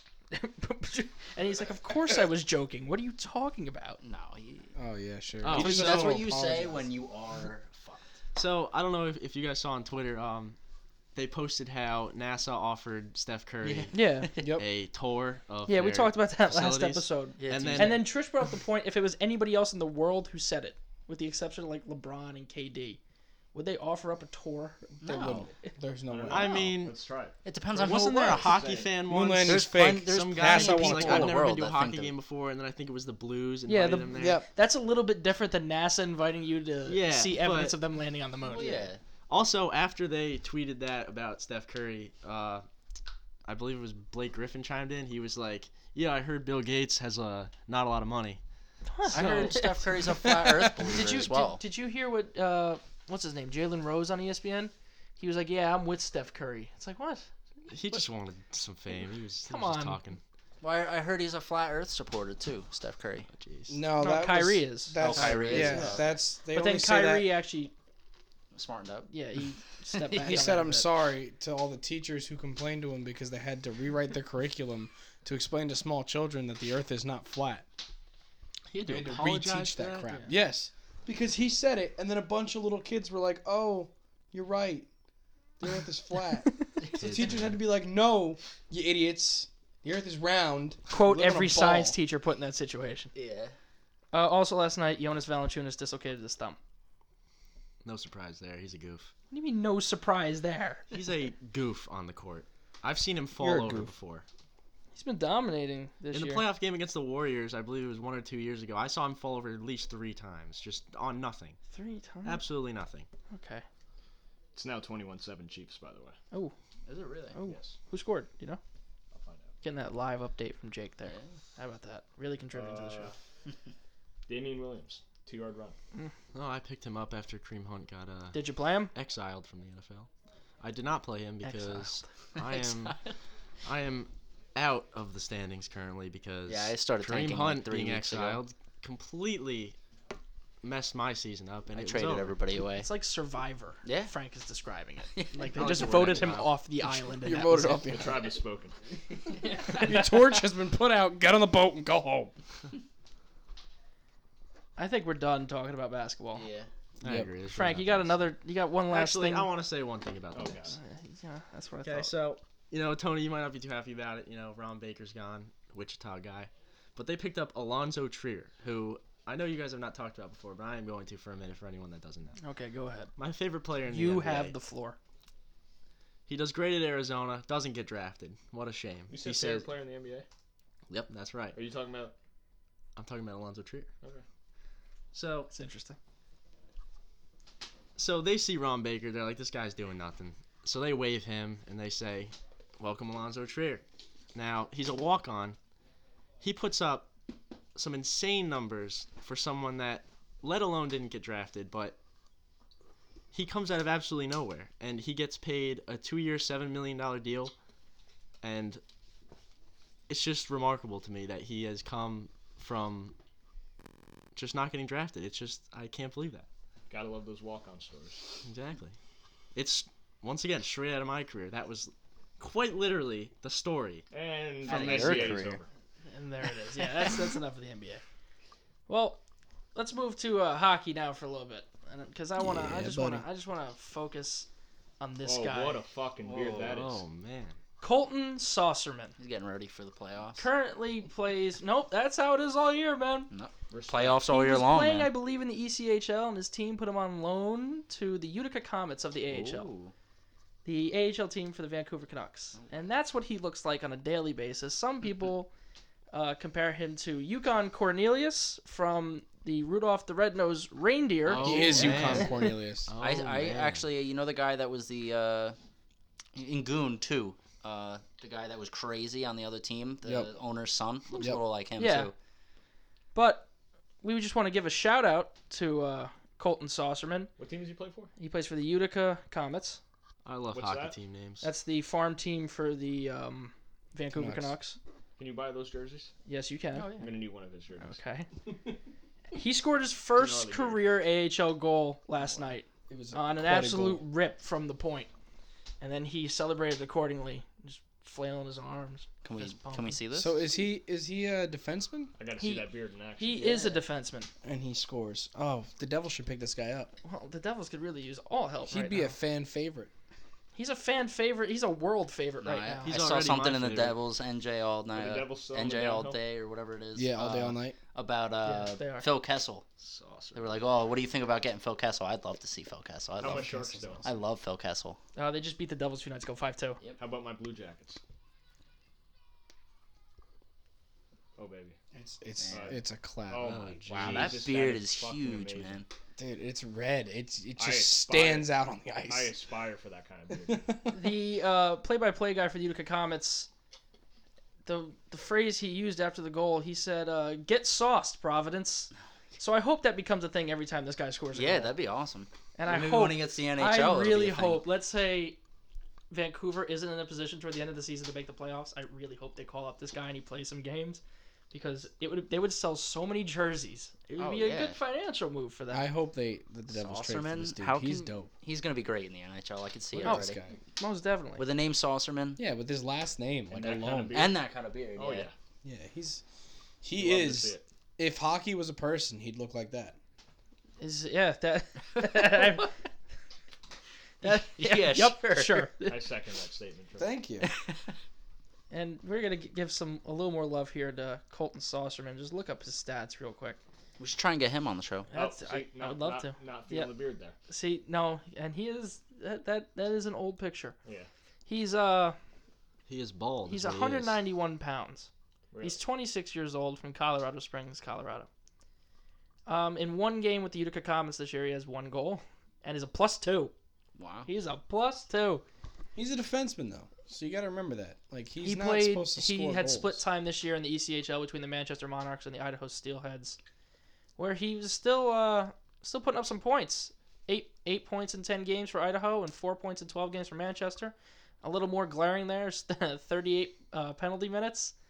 and he's like, Of course I was joking. What are you talking about? No, he, Oh yeah, sure. Oh, He so just that's had to what you say apologize. when you are fucked. So I don't know if, if you guys saw on Twitter, um, they posted how NASA offered Steph Curry Yeah. Yep. a tour of. Yeah, we their- talked about that last Facilities. episode. Yeah, And dude. then- And then Trish brought up the point if it was anybody else in the world who said it, with the exception of like LeBron and KD, would they offer up a tour? They No. wouldn't. There's no way. I mean, Let's try it. It depends on wasn't who it there a was. hockey Insane. fan Moon once? landing There's is fake. fun- there's Some guy fun NASA who wants people like, in I've the never world been to a that think hockey that- game before, and then I think it was the Blues and Yeah, yeah, the- them there. Yep. That's a little bit different than NASA inviting you to Yeah, see evidence but- of them landing on the moon. Well, Oh, yeah. Also, after they tweeted that about Steph Curry, uh, I believe it was Blake Griffin chimed in. He was like, "Yeah, I heard Bill Gates has uh, not a lot of money." I Oh, heard Steph Curry's a flat Earth believer Did you as well. did, did you hear what uh, what's his name Jalen Rose on E ESPN? He was like, "Yeah, I'm with Steph Curry." It's like, what? He just wanted some fame. He was, he Come was just on. talking. Well, I, I heard he's a flat Earth supporter too, Steph Curry. Jeez. No, No, that Kyrie was, is. That's, Oh, Kyrie is, yeah, yeah. that's. They but only then say that- Kyrie actually, Smartened up. yeah, he stepped back. He on said, that a "I'm bit." sorry" to all the teachers who complained to him because they had to rewrite their curriculum to explain to small children that the Earth is not flat. He had They to had to apologize reteach for that, that. crap. Yes, because he said it, and then a bunch of little kids were like, "Oh, you're right. The Earth is flat." so teachers had to be like, "No, you idiots. The Earth is round." Quote Live on a every ball. science teacher put in that situation. Yeah. Uh, also, last night, Jonas Valanciunas dislocated his thumb. No surprise there. He's a goof. What do you mean, no surprise there? He's a goof on the court. I've seen him fall You're a over goof. before. He's been dominating this In the year. playoff game against the Warriors, I believe it was one or two years ago, I saw him fall over at least three times, just on nothing. Three Mm-hmm. times. Absolutely nothing. okay. It's now 21-7 Chiefs, by the way. Is it really? Oh, Yes, who scored? Do You know, I'll find out. getting that live update from Jake there. How about that? Really contributing to the show. Damian Williams, two-yard run. No, Oh, I picked him up after Kareem Hunt got uh, Did you play him? exiled from the NFL. I did not play him because I am Exiled. I am out of the standings currently because Yeah, I started Kareem tanking, like, Hunt three being weeks ago. exiled completely messed my season up and I it was traded over. everybody away. It's like Survivor. Yeah. Frank is describing it. Like they Oh, just you were voted next him time. off the island. And You're that was it. voted off the The tribe has spoken. Your torch has been put out. Get on the boat and go home. I think we're done talking about basketball. Yeah. I Yep. agree. this is Frank, not you got nice. another. You got one last Actually, thing. Uh, I want to say one thing about Oh, the God. Knicks. Yeah, that's what I Okay, thought. so you know, Tony, you might not be too happy about it. You know, Ron Baker's gone, Wichita guy, but they picked up Alonzo Trier, who I know you guys have not talked about before, but I am going to for a minute for anyone that doesn't know. okay, go ahead. My favorite player in the You NBA. have the floor. He does great at Arizona, doesn't get drafted. What a shame. You he said favorite says- player in the NBA. "Yep, that's right." Are you talking about? I'm talking about Alonzo Trier. Okay. So, It's interesting. so they see Ron Baker, they're like, "This guy's doing nothing." So they waive him and they say, "Welcome, Alonzo Trier." Now he's a walk-on. He puts up some insane numbers for someone that, let alone didn't get drafted, but he comes out of absolutely nowhere and he gets paid a two-year, seven million dollar deal, and it's just remarkable to me that he has come from just not getting drafted. It's just I can't believe that. Gotta love those walk-on stories. Exactly. It's once again straight out of my career. That was quite literally the story. And Out of the your SCA is career. over. and there it is. Yeah, that's that's enough of the NBA. Well, let's move to uh, hockey now for a little bit, because I wanna, I Yeah, just wanna, buddy. I just wanna focus on this oh, guy, what a fucking beard that is. Oh man. Colton Saucerman. He's getting ready for the playoffs. Currently plays. Nope, that's how it is all year, man. playoffs all He year was long, playing, I man. believe, in the E ECHL, and his team put him on loan to the Utica Comets of the AHL. Ooh. the AHL team for the Vancouver Canucks, and that's what he looks like on a daily basis. Some people uh, compare him to Yukon Cornelius from the Rudolph the Red-Nosed Reindeer. Oh, He is man. UConn Cornelius. Oh, I, I man. actually, you know, the guy that was the uh, in Goon too. Uh, the guy that was crazy on the other team, the Yep. owner's son, looks Yep. a little like him Yeah. too. But we just want to give a shout out to uh, Colton Saucerman. What team does he play for? He plays for the Utica Comets. I love What's hockey that? team names. That's the farm team for the um, Vancouver Canucks. Canucks. Can you buy those jerseys? Yes, you can. I'm gonna need one of his jerseys. Okay. he scored his first It's another career AHL goal last night. It was on an quite a absolute goal. rip from the point, and then he celebrated accordingly, just flailing his arms. Can we fist can we pumping. see this? So is he is he a defenseman? I gotta He- see that beard in action. He is a defenseman. And he scores. Oh, the Devils should pick this guy up. Well, the Devils could really use all help He'd Oh, right be now. a fan favorite. He's a fan favorite. He's a world favorite No, right I, now. I He's saw already something my in the favorite. Devils NJ all night, Devil's still on the NJ all downhill? day or whatever it is. Yeah, all day, uh, all night. About uh, Yeah, they are. Phil Kessel. They Saucer. were like, "Oh, what do you think about getting Phil Kessel? I'd love to see Phil Kessel. I How love, about Sharks though? I love Phil Kessel. Uh, they just beat the Devils two nights ago, five two. How about my Blue Jackets? Oh baby. It's it's Man. it's a cloud. Oh, Oh, my geez. wow, that Jesus, beard is is fucking huge, amazing. man. Dude, it's red. It's it I just aspire- stands out on the I ice. aspire for that kind of beard. The uh, play-by-play guy for the Utica Comets, the the phrase he used after the goal, he said, uh, "Get sauced, Providence." So I hope that becomes a thing every time this guy scores. A Yeah, goal. that'd be awesome. and I Maybe hope when he gets the NHL, it'll I be really a thing. hope. Let's say Vancouver isn't in a position toward the end of the season to make the playoffs. I really hope they call up this guy and he plays some games because it would they would sell so many jerseys. It would Oh, be a yeah. good financial move for them. I hope they that the Devils trade for Saucerman, this dude. how He's can- dope. He's gonna be great in the NHL. I could see Look it Oh. at this already. guy. Most definitely. With the name Saucerman Yeah, with his last name, like that kind of alone. beard. and that kind of beard. Oh yeah. yeah, he's he Love to see is. it. If hockey was a person, he'd look like that. Is yeah that. that Yeah, yep, sure. I second that statement. Trevor. Thank you. And we're gonna g- give some a little more love here to Colton Saucerman. Just look up his stats real quick. We should try and get him on the show. Oh, That's, see, I, not, I would love not, to. Not feeling Yeah. the beard there. See, no, and he is that that that is an old picture. Yeah. He's uh He is bald. he's is what he is. 191 pounds. Really. He's 26 years old from Colorado Springs, Colorado. Um, in one game with the Utica Comets this year, he has one goal and is a plus two. Wow. He's a plus two. He's a defenseman though, so you got to remember that. Like he's he not played. supposed to He score had goals. split time this year in the E ECHL between the Manchester Monarchs and the Idaho Steelheads, where he was still uh, still putting up some points. Eight eight points in ten games for Idaho and four points in twelve games for Manchester. A little more glaring there, is 38 uh, penalty minutes